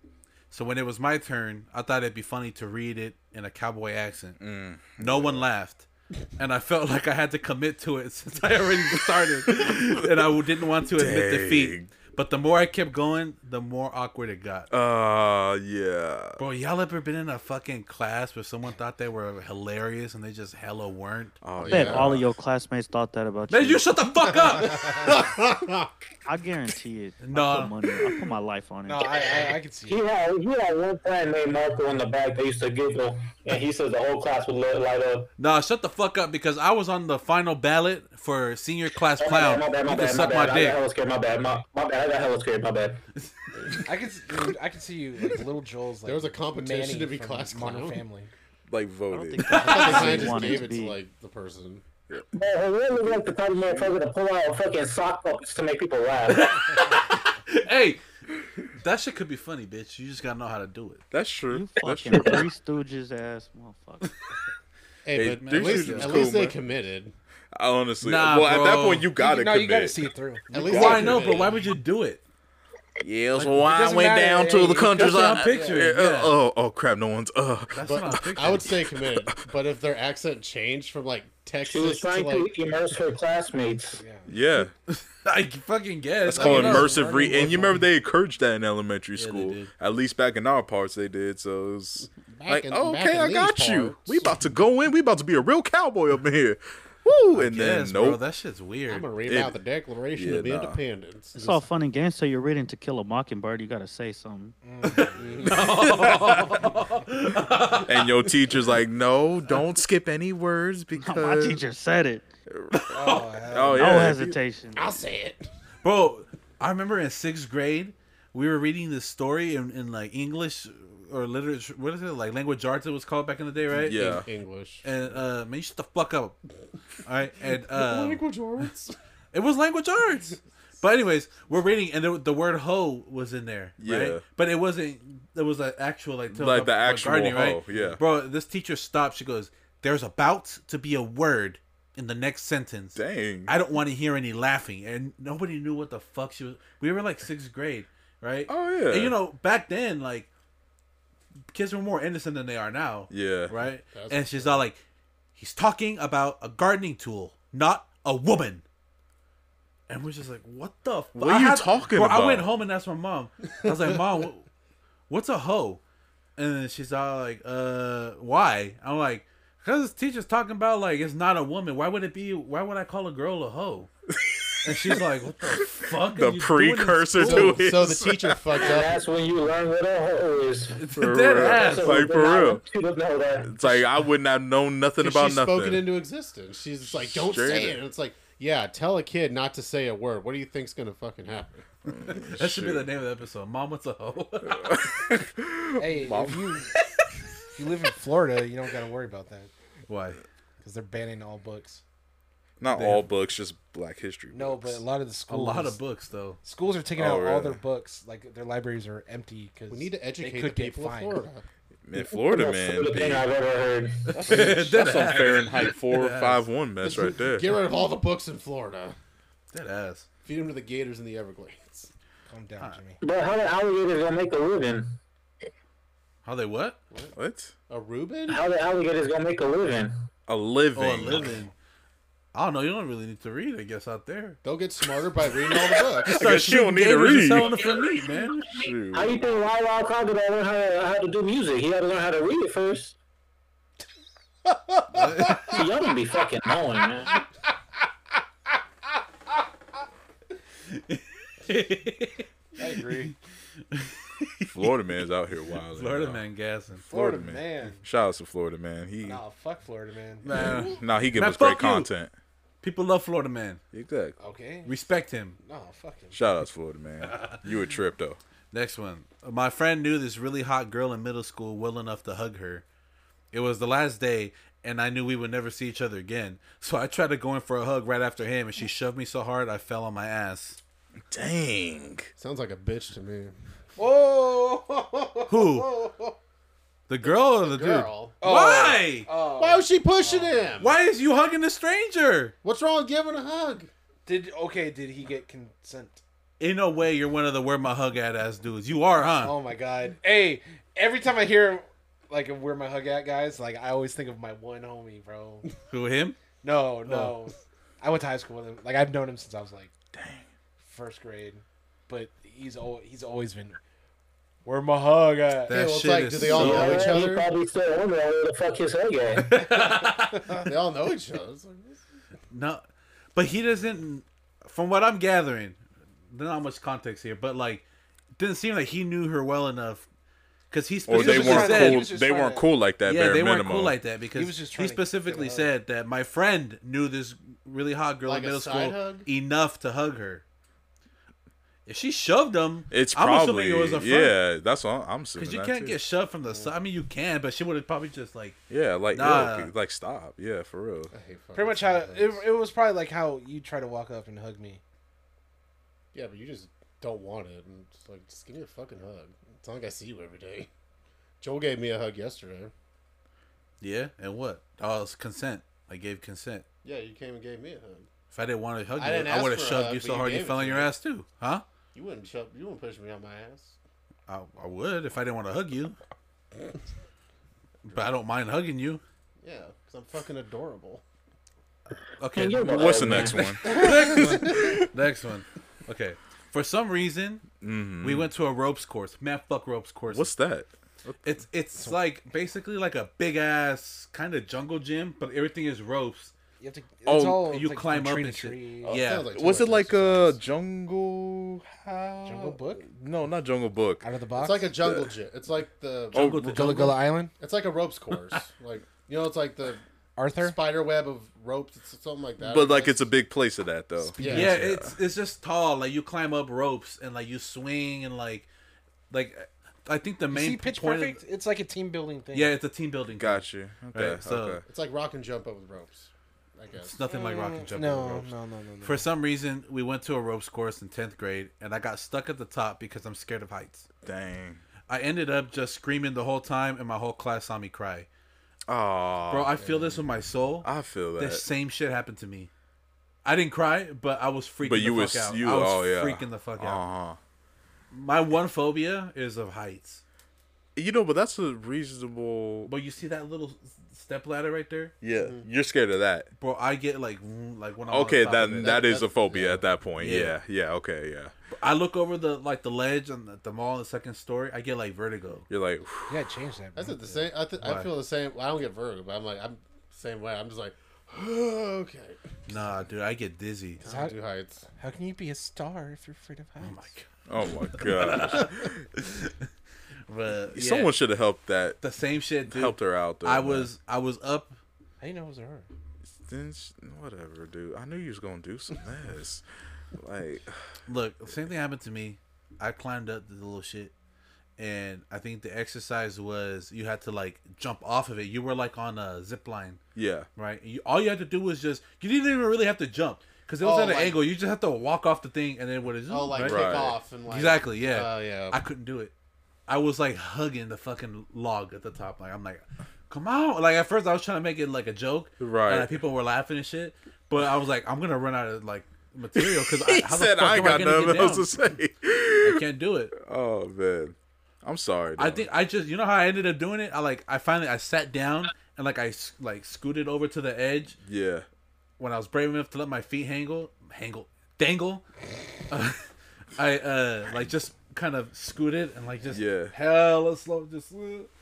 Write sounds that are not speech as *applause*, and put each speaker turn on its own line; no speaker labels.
So when it was my turn, I thought it'd be funny to read it in a cowboy accent. no one laughed. and I felt like I had to commit to it *laughs* since I already started, and I didn't want to admit defeat.
Dang.
But the more I kept going, the more awkward it got.
Uh, yeah.
Bro, y'all ever been in a fucking class where someone thought they were hilarious and they just hella weren't?
Oh,
I bet
yeah.
all of your classmates thought that about you.
Man, you shut the fuck up! *laughs*
I guarantee it. I
No.
put money. I put my life on it.
No, I, I, I can see
He
it.
had, he had one friend named Marco in the back that used to giggle, and he said the whole class would let light up.
nah, shut the fuck up because I was on the final ballot for senior class
Oh, my bad,
clown.
my bad, my
You can
bad, my
suck
bad.
my
I got
dick.
hella scared. My bad, my, my bad. I got hella scared.
*laughs*
My bad.
I can, s- dude, I can see you, like little Joel's. Like,
There was a competition
Manny
to be
from
class
Modern
clown.
Family.
Like
I don't
voted.
think
I
that's
thought
what
the
you
scientist
want it
gave
to
it to
be.
like the person.
Man, it really like the type of motherfucker to pull out fucking sock puppets to make people
*laughs*
laugh. *laughs*
Hey, that shit could be funny, bitch. You just gotta know how to do it.
*laughs* That's true.
You
That's
fucking
true.
*laughs* Three Stooges ass motherfucker.
Hey,
Hey,
but
this
at least,
dude was
at
cool,
least they
man.
committed.
I honestly.
Nah,
well, at that
bro.
point, you gotta
no, you
commit.
got to see it
*laughs*
through.
At least
Well,
they
I know, but
committed.
why would you do it?
Yeah, so why I
doesn't
went
matter.
down
Hey,
to the
it's
country's
just
I,
on picture,
uh, uh,
yeah.
Oh, oh crap! No one's. Uh,
That's
But
*laughs*
not a *laughs* picture.
I would
*laughs*
say committed. But if their accent changed from like
She
Texas
was
to
trying
like
to immerse her classmates.
yeah,
I fucking guess.
it's
I
called
don't know.
immersive reading. And you remember they encouraged that in elementary
they
school.
did.
At least back in our parts, they did. So it was
Back
like,
in- back
okay,
in
I
these
got you.
parts.
We about to go in. We about to be a real cowboy up in here. Woo! And
Yes,
then
bro,
nope.
that shit's weird.
I'm gonna read
It-
out the Declaration
yeah,
of
nah.
Independence.
It's all fun and games. So you're reading To Kill a Mockingbird. You gotta say something.
and your teacher's like, no, don't skip any words because.
My teacher said it.
Oh
No
Uh, yeah.
hesitation.
I'll say it.
Bro, I remember in sixth grade, we were reading this story in, in like English or literature. What is it like? Language arts. It was called back in the day, right?
Yeah. *laughs*
English.
And uh, man, you shut the fuck up. All right,
*laughs*
and uh,
Language arts.
*laughs* it was language arts. But anyways, we're reading, and the, the word "hoe" was in there,
Yeah.
right? But it wasn't. It was an actual like to-
Like the
uh,
actual
gardening,
hoe, yeah.
Bro, this teacher stopped. She goes, "There's about to be a word in the next sentence."
Dang.
I don't want to hear any laughing. And nobody knew what the fuck she was. We were like sixth grade, right?
Oh, yeah.
And you know, back then, like, kids were more innocent than they are now.
yeah. *laughs*
Right? and she's all like, he's talking about a gardening tool, not a woman. And we're just like, what the fuck?
What are you talking
bro, I
about?
went home and asked my mom. I was
*laughs*
like, mom, wh- what's a hoe? And then she's all like, uh, why? I'm like, because this teacher's talking about, like, it's not a woman. Why would it be, why would I call a girl a
*laughs*
hoe? And she's like, what the fuck?
The precursor
to
So,
to it.
so the teacher fucked
And
up.
that's when you learn what a hoe is.
For
Dead
real.
ass.
So
Like,
*laughs* but
for
now
real.
You don't know that.
It's like I would not know nothing *laughs*
She's
about nothing.
spoken into existence. She's just like, don't
Straight
say
up.
it. And it's like, yeah, tell a kid not to say a word. What do you think's gonna fucking happen?
That should be the name of the episode. Mom, what's a hoe? *laughs*
Hey, if you, if you live in Florida, you don't got to worry about that
why?
because they're banning all books.
Not all books, just Black History.
No,
books.
but a lot of the
A
schools,
lot of books, though.
schools are taking
Oh,
out all
really?
their books. Like their libraries are empty because
We need to educate
they
the
could get
people of
fined.
Florida.
man, Florida
That's
man,
the thing
be-
I've ever heard.
Dead
that's on
ass.
Fahrenheit four five one mess right there.
Get rid of all the books in Florida.
Dead ass.
Feed them to the gators in the Everglades.
Calm down, Jimmy.
But how do alligators gonna make a living?
How they what?
What?
A Reuben?
How the alligators gonna make a living?
A living.
Oh, a living. I don't know. You don't really need to read, I guess, out there.
They'll get smarter by reading all the
*laughs*
books.
I guess you don't need to read.
Selling it for meat, man.
Shoot.
How do you think Wild Wild Crocodile learned how to, how to do music? He had to learn how to read it first. See, y'all don't be fucking knowing, man.
I agree.
Florida man's out here
*laughs*
wild.
Florida man gassing.
Florida
man.
man.
Shout out to Florida man. He
Oh fuck, Florida man.
Man,
*laughs* nah, he gives
Man,
us great
fuck you.
content.
people love Florida man.
Exactly.
*laughs* Okay. *laughs*
Respect him.
No, fuck him.
Shout out to Florida man. You a trip though.
Next one. My friend knew this really hot girl in middle school well enough to hug her. It was the last day, and I knew we would never see each other again. So I tried to go in for a hug right after him, and she shoved me so hard I fell on my ass.
Dang.
Sounds like a bitch to me.
Whoa!
*laughs*
Who? The girl or the,
Girl.
dude?
Oh.
Why?
Why was she pushing
Oh.
him?
Why is you hugging a stranger?
What's wrong with giving a hug?
Did okay? Did he get consent?
In a way, you're one of the where my hug at ass dudes. You are, huh?
Oh my god. Hey, every time I hear like of where my hug at guys, like I always think of my one homie,
*laughs*
bro.
Who him?
No,
Oh.
no. I went to high school with him. Like I've known him since I was like dang first grade, but he's al- he's always been where my hug at.
That
well, it's
shit
like,
is
do they all
so-
know
Yeah,
each
he
other?
probably still wondering where the fuck his head at.
they all know each other. It's like,
No, but he doesn't. From what I'm gathering, there's not much context here, but like, it didn't seem like he knew her well enough because he
Or they
specifically
weren't
said,
cool.
was just
They
trying
weren't
to-
cool like that.
yeah,
bare
they weren't
minimum.
cool like that because he,
was just trying to get
specifically
a hug.
said that my friend knew this really hot girl
Like
in
a
middle
side
school
hug?
enough to hug her. If she shoved him,
It's
I'm
probably
assuming it was a front.
yeah. That's all. I'm assuming.
Because you
that
can't
too.
get shoved from the side. I mean, you can, but she would have probably just like
Yeah, like
Nah.
ew, like stop. Yeah, for real.
I hate fucking
Pretty much how
sidehooks.
it, it was probably like how you try to walk up and hug me.
Yeah, but you just don't want it. And it's like, just give me a fucking hug. It's not like I see you every day. Joel gave me a hug yesterday.
yeah, and what? Oh, it's consent. I gave consent.
Yeah, you came and gave me a hug.
If I didn't want to hug
I
you,
didn't
I
ask
would have
for a
shoved
hug,
you
but
so
you
hard you
gave it
fell on
to
your
me.
ass too, huh?
You wouldn't shove, you wouldn't push me on my ass.
I, I would if I didn't want to hug you. but I don't mind hugging you.
Yeah, because I'm fucking adorable.
Okay,
You're
But What's the
old, man.
next one?
next one. Okay, for some reason we went to a ropes course. Man, fuck ropes course.
What's that?
It's it's like basically like a big ass kind of jungle gym, but everything is ropes.
You have to. It's
Oh,
all,
you
like,
climb up
from tree
and
to
shit. Oh.
tree.
yeah,
Oh, Sounds too
Was
much
it like a
exercise.
jungle? How?
Jungle Book?
No, not jungle book. Oh,
Out of the box.
It's like a jungle gym. It's like the.
jungle to
Gullah
jungle.
Gullah Island.
It's like a
*laughs*
ropes course. like you know, it's like the
Arthur.
spider web of ropes. It's something like that.
But like it's a big place of that though.
yeah.
yeah, it's it's just tall. Like you climb up ropes and like you swing and like like I think the main
See Pitch
point. of-
Perfect. It's like a team building thing.
yeah, it's a team building. thing.
Got you. Okay.
Right, so-
okay.
It's like rock and jump up with ropes. I guess.
It's nothing like rock and jump. over
No,
ropes.
no, no, no, no.
For some reason, we went to a ropes course in tenth grade, and I got stuck at the top because I'm scared of heights.
Dang.
I ended up just screaming the whole time, and my whole class saw me cry.
Oh,
Bro, I feel this with my soul.
I feel
The
that.
same shit happened to me. I didn't cry, but I was freaking
But you
the
was-
fuck out.
you-
I was
oh, yeah.
freaking the fuck out.
Uh-huh.
My one phobia is of heights.
You know, but that's a reasonable.
But you see that little step ladder right there,
Yeah, you're scared of that.
bro. I get like, mm, like when I'm
Okay,
on top
that,
of it.
that is
That-
a phobia at that point.
Yeah.
Yeah. yeah, okay, yeah.
I look over the like the ledge on the, the mall, the second story. I get like vertigo.
You're like,
You gotta change that.
That's
bro.
it. The same. I, th- I
Why?
feel the same. I don't get vertigo, but I'm like I'm same way. I'm just like *gasps* okay.
Nah, dude, I get dizzy.
I don't do heights.
How can you be a star if you're afraid of heights?
Oh my god.
oh
*laughs*
my god.
But yeah,
Someone should have helped that.
the same shit, dude.
helped her out. Though,
I
man.
was I was up.
How you know it was her?
Then sh- whatever, dude. I knew you was gonna do some mess. like,
Look, same thing happened to me. I climbed up the little shit, and I think the exercise was you had to like jump off of it. You were like on a zip line.
yeah,
right? You, all you had to do was just you didn't even really have to jump because it was
Oh,
at an
like-
angle. You just have to walk off the thing and then what is it?
Oh, like
right?
kick
Right.
off and like
exactly, yeah.
Oh yeah.
I couldn't do it. I was like hugging the fucking log at the top. Like I'm like, come on! Like at first I was trying to make it like a joke,
Right.
And like, people were laughing and shit, but I was like, I'm gonna run out of like material
*laughs*
because I,
he
how the
said
fuck
I
am I
got
gonna
nothing
get down?
else to say. *laughs*
I can't do it.
oh man, I'm sorry.
I
dog.
think I just you know how I ended up doing it. I like I finally I sat down and like I s- like scooted over to the edge
yeah,
when I was brave enough to let my feet hangle, hangle, dangle, *laughs* uh, I uh like just kind of scooted and like just
Yeah.
hella slow, just uh, and, like,